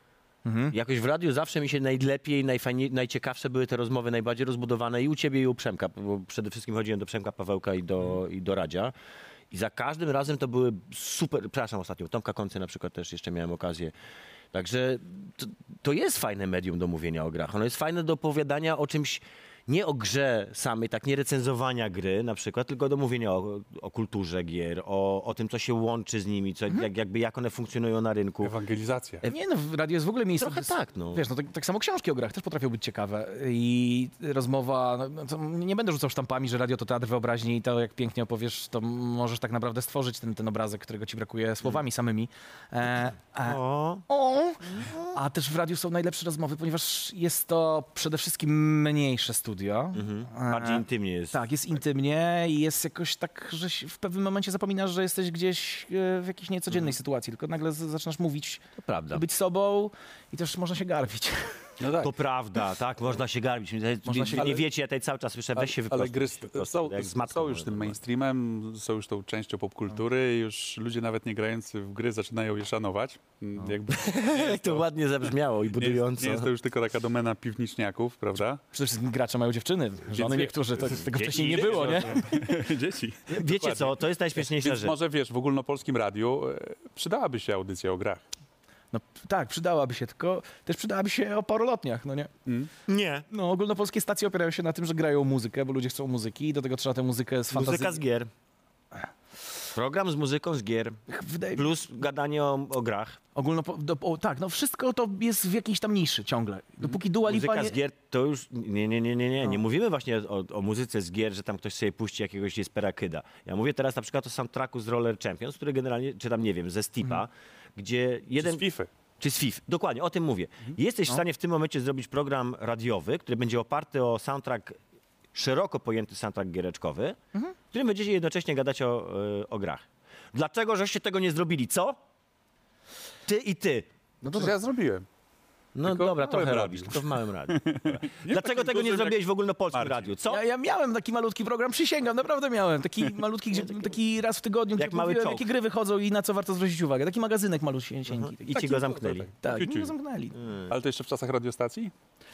Jakoś w radiu zawsze mi się najlepiej, najfajniej, najciekawsze były te rozmowy, najbardziej rozbudowane i u ciebie i u Przemka, bo przede wszystkim chodziłem do Przemka Pawełka i do, i do Radzia. I za każdym razem to były super, przepraszam ostatnio, Tomka Koncy na przykład też jeszcze miałem okazję. Także to, to jest fajne medium do mówienia o grach. Ono jest fajne do opowiadania o czymś, nie o grze samej, tak nie recenzowania gry na przykład, tylko do mówienia o, o kulturze gier, o, o tym, co się łączy z nimi, co, Mhm. jak, jakby jak one funkcjonują na rynku. Ewangelizacja. Nie no, w radio jest w ogóle miejsce... E, Trochę tak, no. Wiesz, no tak, tak samo książki o grach też potrafią być ciekawe i rozmowa, no, no, to nie będę rzucał sztampami, że radio to teatr wyobraźni i to jak pięknie opowiesz, to możesz tak naprawdę stworzyć ten, ten obrazek, którego ci brakuje słowami samymi. E, e, Mm. O, O! A też w radiu są najlepsze rozmowy, ponieważ jest to przede wszystkim mniejsze studio. studio. Bardziej E, intymnie jest. Tak, jest intymnie i jest jakoś tak, że się w pewnym momencie zapominasz, że jesteś gdzieś e, w jakiejś niecodziennej sytuacji, tylko nagle z- zaczynasz mówić, Mhm. to prawda. być sobą i też można się garbić. No tak. To prawda, tak, można się garbić. Można się- nie ale- wiecie, ja tutaj cały czas słyszę, weź się Ale wyprostuj. gry się wyprostuj, są, jak z matką są już mówię, tym no. mainstreamem, są już tą częścią popkultury i już ludzie nawet nie grający w gry zaczynają je szanować. Mm, No. Jakby Jak to ładnie zabrzmiało i nie, jest, budująco. nie jest to już tylko taka domena piwniczniaków, prawda? Przede wszystkim gracze mają dziewczyny, żony wie- niektórzy, to, tego Dzieci wcześniej nie było, nie? Dzieci. Wiecie co, to jest najśmieszniejsza Więc rzecz. może wiesz, w ogólnopolskim radiu e, przydałaby się audycja o grach. No p- tak, przydałaby się, tylko też przydałaby się o parolotniach, no nie? Nie. No ogólnopolskie stacje opierają się na tym, że grają muzykę, bo ludzie chcą muzyki i do tego trzeba tę muzykę z fantazji... Muzyka z gier. Program z muzyką z gier. Wydaje Plus gadanie o, o grach. Ogólnopo... Do... O, tak, no wszystko to jest w jakiejś tam niszy ciągle. Dopóki Dua Lipa Muzyka nie... z gier to już. Nie, nie, nie, nie, nie. Nie mówimy właśnie o, o muzyce z gier, że tam ktoś sobie puści jakiegoś Desperakyda. Ja mówię teraz na przykład o soundtracku z Roller Champions, który generalnie, czy tam nie wiem, ze Steepa, gdzie jeden. No Czy z FIFA. Czy z FIF. Dokładnie, o tym mówię. Jesteś w stanie w tym momencie zrobić program radiowy, który będzie oparty o soundtrack, szeroko pojęty soundtrack giereczkowy, w którym będziecie jednocześnie gadać o, y, o grach. Dlaczego żeście tego nie zrobili? Co? Ty i ty. No to ja zrobiłem. No Tylko w dobra, małym trochę radiu. robisz, tylko w małym radiu. Dobra. Dlaczego takim tego nie dużym, zrobiłeś w ogólnopolskim Marcin. radiu? Co? Ja, ja miałem taki malutki program, przysięgam, naprawdę miałem. Taki malutki, gdzie, taki raz w tygodniu, gdzie Jak mały mówiłem, czołg. Mhm. jakie gry wychodzą i na co warto zwrócić uwagę. Taki magazynek malusieńki. Taki. I ci go zamknęli. Tak, Ciu, ciu. no, go zamknęli. Hmm. Ale to jeszcze w czasach radiostacji?